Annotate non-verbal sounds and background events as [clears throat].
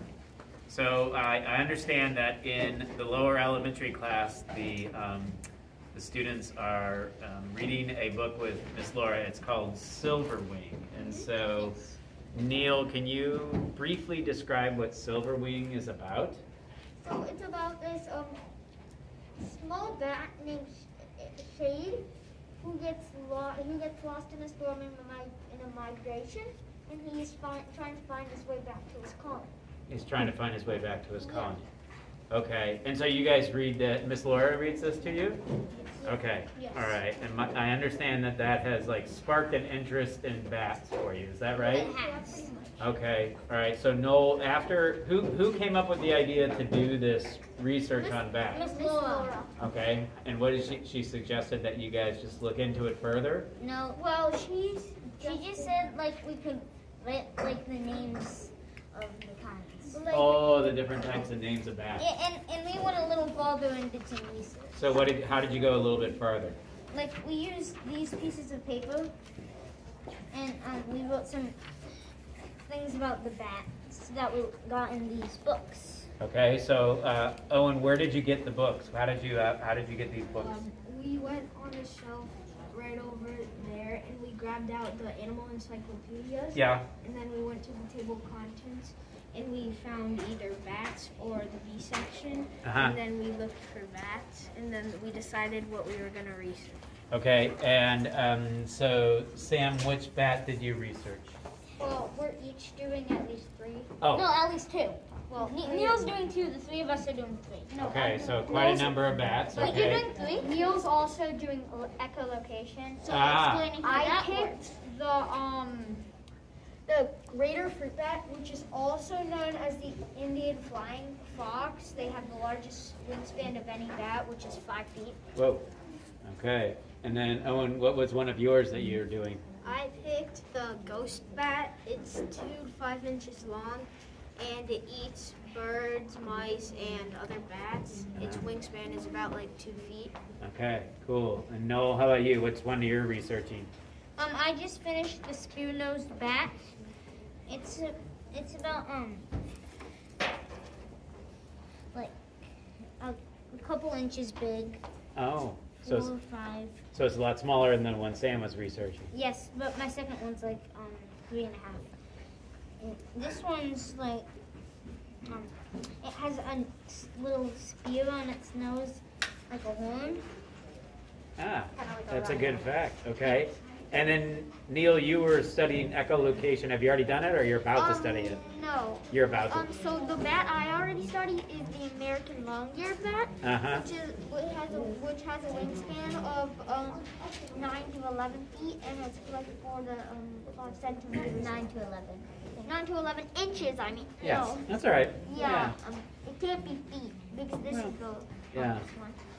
So I, I understand that in the lower elementary class, the, um, the students are um, reading a book with Miss Laura. It's called Silverwing. And so, Neil, can you briefly describe what Silverwing is about? So it's about this um small bat named Sh- Shade who gets lost who gets lost in a storm in a, in a migration, and he's fi- trying to find his way back to his colony. He's trying to find his way back to his colony. Okay, and so you guys read that, Miss Laura reads this to you? Okay, Yes. all right. And my, I understand that that has like sparked an interest in bats for you, is that right? Pretty. Okay, all right, so Noel, after, who, who came up with the idea to do this research on bats? Miss Laura. Okay, and what did she, she suggested that you guys just look into it further? No, Well, she's she just said like we could write like the names of the kinds. like Oh, the different types of names of bats. Yeah, and, and we went a little farther and did some research. So what did, how did you go a little bit farther? Like we used these pieces of paper, and um, we wrote some things about the bats that we got in these books. Okay, so, uh, Owen, where did you get the books? How did you, uh, how did you get these books? Um, we went on a shelf right over there and we grabbed out the animal encyclopedias. Yeah, And then we went to the table of contents and we found either bats or the B section. Uh-huh. And then we looked for bats and then we decided what we were going to research. okay, and, um, so, Sam, which bat did you research? Well, each doing at least three. Oh. No, at least two. Well, Neil's doing two. The three of us are doing three. No, Okay, I'm so doing- quite a number of bats, Wait, you're doing three? Neil's also doing echolocation. So Ah. explaining how I that picked works. the um the greater fruit bat, which is also known as the Indian flying fox. They have the largest wingspan of any bat, which is five feet. Whoa, okay. And then, Owen, what was one of yours that you were doing? I picked the ghost bat. It's two to five inches long and it eats birds, mice, and other bats. Its wingspan is about like two feet. Okay, cool. And Noel, how about you? What's one you're researching? Um, I just finished the spear-nosed bat. It's a, it's about um, like a, a couple inches big, Oh, so it's, five. so it's a lot smaller than the one Sam was researching. Yes, but my second one's like um three and a half. And this one's like um, it has a little spear on its nose, like a horn. Ah, like that's a good fact, okay. And then, Neil, you were studying echolocation. Have you already done it, or are you're about to study it? No. You're about to. Um, so the bat I already studied is the American long-eared bat, Uh-huh. which is which has a which has a wingspan of um nine to eleven feet and it's like for the um five centimeters. [clears throat] Nine to eleven. Nine to eleven inches. I mean. Yes, No. that's all right. Yeah. Um, it can't be feet because this Well, is the yeah. one.